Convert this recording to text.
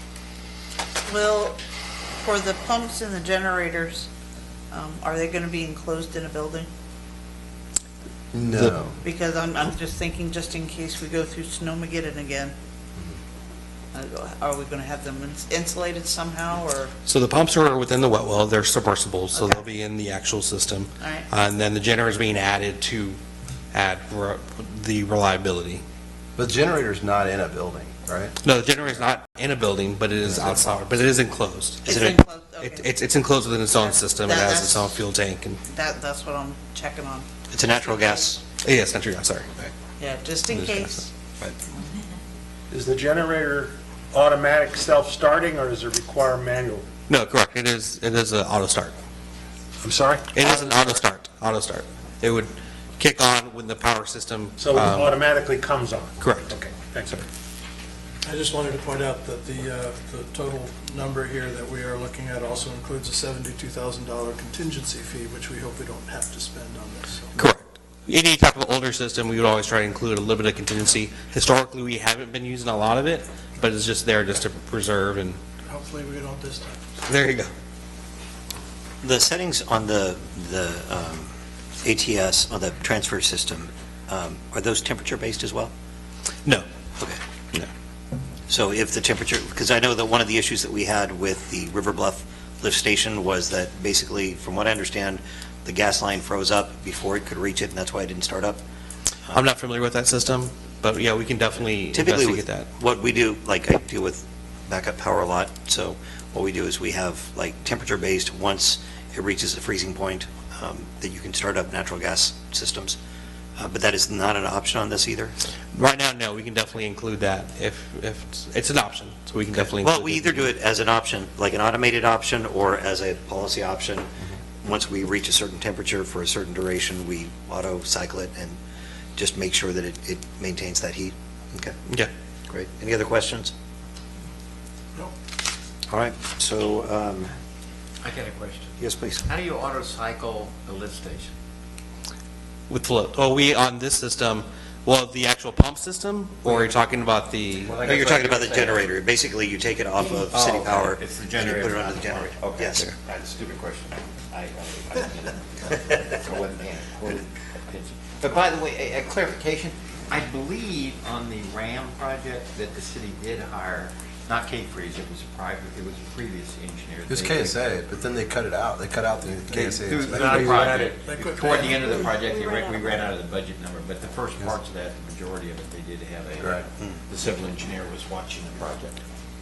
Will, for the pumps and the generators, um, are they going to be enclosed in a building? No. Because I'm, I'm just thinking, just in case we go through Snowmageddon again, uh, are we going to have them ins- insulated somehow, or, So the pumps are within the wet well, they're submersible, so Okay. they'll be in the actual system. Uh, all right? And then the generator is being added to add re- the reliability. But generator's not in a building, right? No, the generator is not in a building, but it is outside, but it is enclosed. It's It- enclosed, it- okay. It's, it's enclosed within its own system, it That- has its that's- own fuel tank, and, That, that's what I'm checking on. It's a natural gas. yes, not true, I'm sorry. Yeah, just in Just gonna case. Is the generator automatic self-starting, or does it require manual? No, correct, it is, it is an auto start. I'm sorry? It is an auto start, auto start. It would kick on when the power system. So it um, automatically comes on? Correct. Okay, thanks. I just wanted to point out that the, uh, the total number here that we are looking at also includes a $72,000 contingency fee, which we hope we don't have to spend on this. Correct. Any type of older system, we would always try to include a little bit of contingency. Historically, we haven't been using a lot of it, but it's just there just to preserve and, Hopefully, we don't this time. there you go. The settings on the, the um, ATS, on the transfer system, um, are those temperature-based as well? No. Okay. No. So if the temperature, because I know that one of the issues that we had with the River Bluff lift station was that basically, from what I understand, the gas line froze up before it could reach it, and that's why it didn't start up. I'm not familiar with that system, but yeah, we can definitely Typically, investigate with that. what we do, like I deal with backup power a lot, so what we do is we have like temperature-based, once it reaches the freezing point, um, that you can start up natural gas systems. Uh, But that is not an option on this either? Right now, no, we can definitely include that if, if, it's- it's an option, so we can definitely. Well, include we either do it as an option, like an automated option, or as a policy option. Once we reach a certain temperature for a certain duration, we auto-cycle it and just make sure that it, it maintains that heat. Okay, Yeah. great. Any other questions? No. All right, so, um, I got a question. yes, please. How do you auto cycle a lift station? With float. Well, we, on this system, well, the actual pump system, or are you talking about the? Well, I No, you're guess I talking about the understand. generator. Basically, you take it off of Oh, city okay. power. It's the and you generator. Put it not onto the the generator. pump. Okay. Yes. That's a stupid question. I, I, I- I wasn't paying close attention. But by the way, a, a clarification, I believe on the RAM project that the city did hire, not Cape Freeze, it was a private, it was a previous engineer. It was They- KSA, but then they cut it out. They cut out the They- KSA. Through inspection. the project, They quit toward the paying. end of the project, they ran- we We ran out of the budget number, but the first parts of that, the majority of it, they did have a, Right. the civil engineer was watching the project.